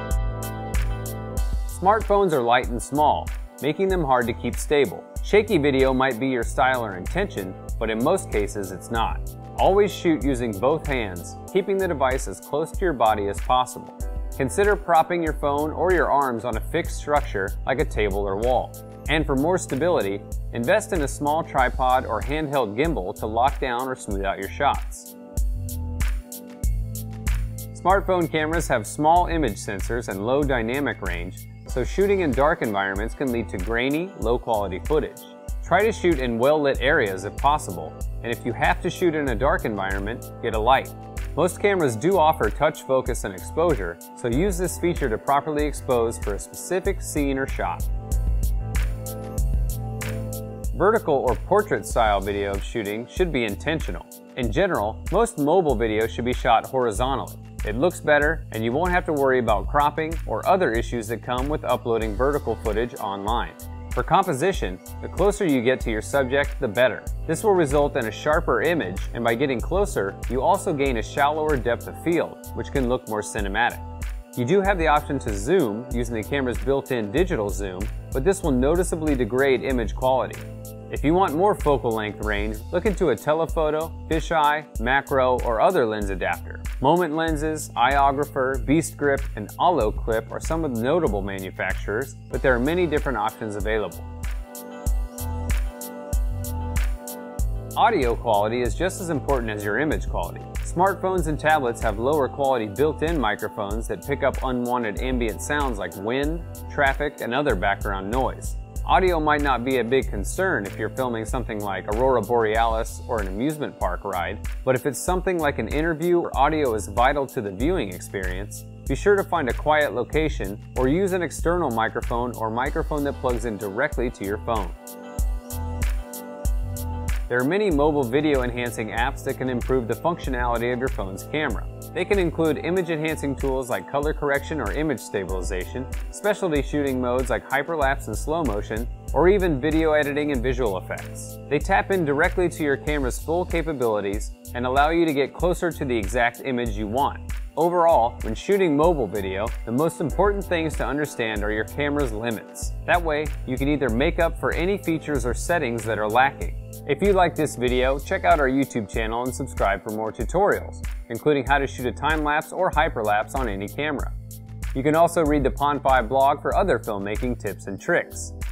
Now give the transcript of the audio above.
Smartphones are light and small, making them hard to keep stable. Shaky video might be your style or intention, but in most cases it's not. Always shoot using both hands, keeping the device as close to your body as possible. Consider propping your phone or your arms on a fixed structure like a table or wall. And for more stability, invest in a small tripod or handheld gimbal to lock down or smooth out your shots. Smartphone cameras have small image sensors and low dynamic range, so shooting in dark environments can lead to grainy, low quality footage. Try to shoot in well-lit areas if possible, and if you have to shoot in a dark environment, get a light. Most cameras do offer touch focus and exposure, so use this feature to properly expose for a specific scene or shot. Vertical or portrait style video of shooting should be intentional. In general, most mobile video should be shot horizontally. It looks better, and you won't have to worry about cropping or other issues that come with uploading vertical footage online. For composition, the closer you get to your subject, the better. This will result in a sharper image, and by getting closer, you also gain a shallower depth of field, which can look more cinematic. You do have the option to zoom using the camera's built-in digital zoom, but this will noticeably degrade image quality. If you want more focal length range, look into a telephoto, fisheye, macro, or other lens adapter. Moment lenses, iOgrapher, Beast Grip, and Olloclip are some of the notable manufacturers, but there are many different options available. Audio quality is just as important as your image quality. Smartphones and tablets have lower quality built-in microphones that pick up unwanted ambient sounds like wind, traffic, and other background noise. Audio might not be a big concern if you're filming something like Aurora Borealis or an amusement park ride, but if it's something like an interview where audio is vital to the viewing experience, be sure to find a quiet location or use an external microphone or microphone that plugs in directly to your phone. There are many mobile video enhancing apps that can improve the functionality of your phone's camera. They can include image enhancing tools like color correction or image stabilization, specialty shooting modes like hyperlapse and slow motion, or even video editing and visual effects. They tap in directly to your camera's full capabilities and allow you to get closer to the exact image you want. Overall, when shooting mobile video, the most important things to understand are your camera's limits. That way, you can either make up for any features or settings that are lacking. If you like this video, check out our YouTube channel and subscribe for more tutorials, including how to shoot a time-lapse or hyperlapse on any camera. You can also read the Pond5 blog for other filmmaking tips and tricks.